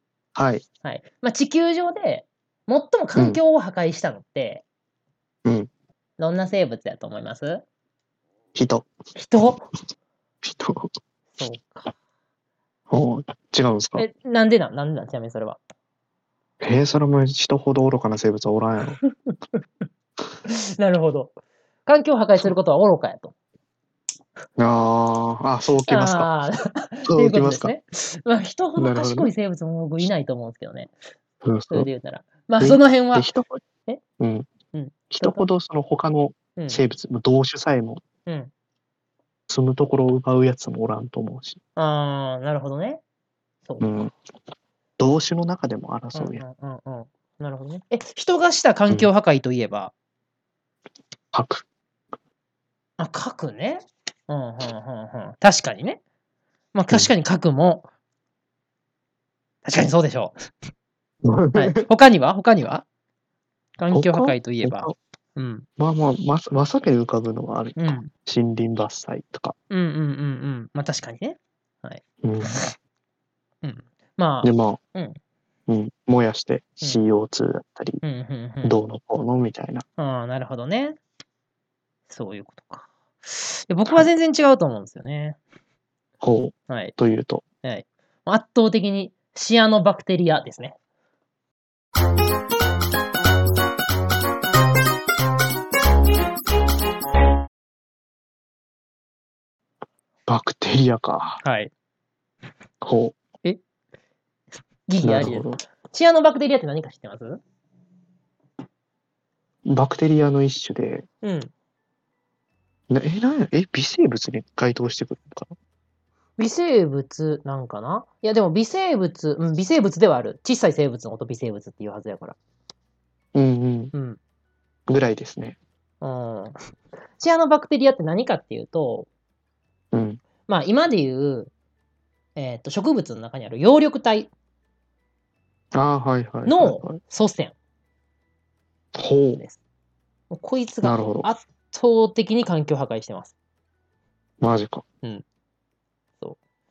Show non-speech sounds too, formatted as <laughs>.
はい。はい。まあ、地球上で最も環境を破壊したのって、うん。どんな生物だと思います人。人人。そうか。 <laughs> おー違うんですかえ、なんでなんなんでなんちなみにそれは。えー、それも人ほど愚かな生物はおら <laughs> んやろ。なるほど。環境を破壊することは愚かやと。あーあ、そうきますか。ああ、 <laughs> とそいううきことまですすね。か。まあ、人ほどなるほど賢い生物も僕いないと思うんですけどね。そうでそすかれで言うなら。まあ、えその辺はで、。人ほどえ、うんうん。人ほどその他のうん。生物、もう同種さえもうん。住むところを奪うやつもおらんと思うし、ああ、なるほどね。そううか。ん。同種の中でも争うやん。うんうんうんうん。なるほどね。え、人がした環境破壊といえば、核。。あ、核ね。うんうんうんうん。確かにね。まあ確かに核も、確かにそうでしょう。はい <laughs> 他には他には環境破壊といえば。うん。 <laughs> まあまあ、まさ、まさけ浮かぶのはある。うん。うん森林伐採とか。うんうんうん。まあ確かにね。うん。うん。まあで、、まあ、うんうん。燃やして CO2 だったり、うんうんうん。どうのこうのみたいな。ああ、なるほどね。そういうことか。いや僕は全然違うと思うんですよね。ほう、はい。というと。圧倒的にシアノバクテリアですね。バクテリアか。はい。ほギう。ギなあるりでほす。ど。シアノバクテリアって何か知ってますバクテリアの一種で、うん。なえ、なんや、え、微生物に該当してくるのかな微生物なんかないやでも微生物、うん、微生物ではある。小さい生物のこと微生物っていうはずやから。うんうん。うん。ぐらいですね。うん。シアノバクテリアって何かっていうと、うん。まあ今で言う、えっ、と植物の中にある葉緑体、ああー、はいはいはい、のはい祖先ほです。もうこいつう。ながるほど。圧倒的に環境破壊してます。マジか。うん。そ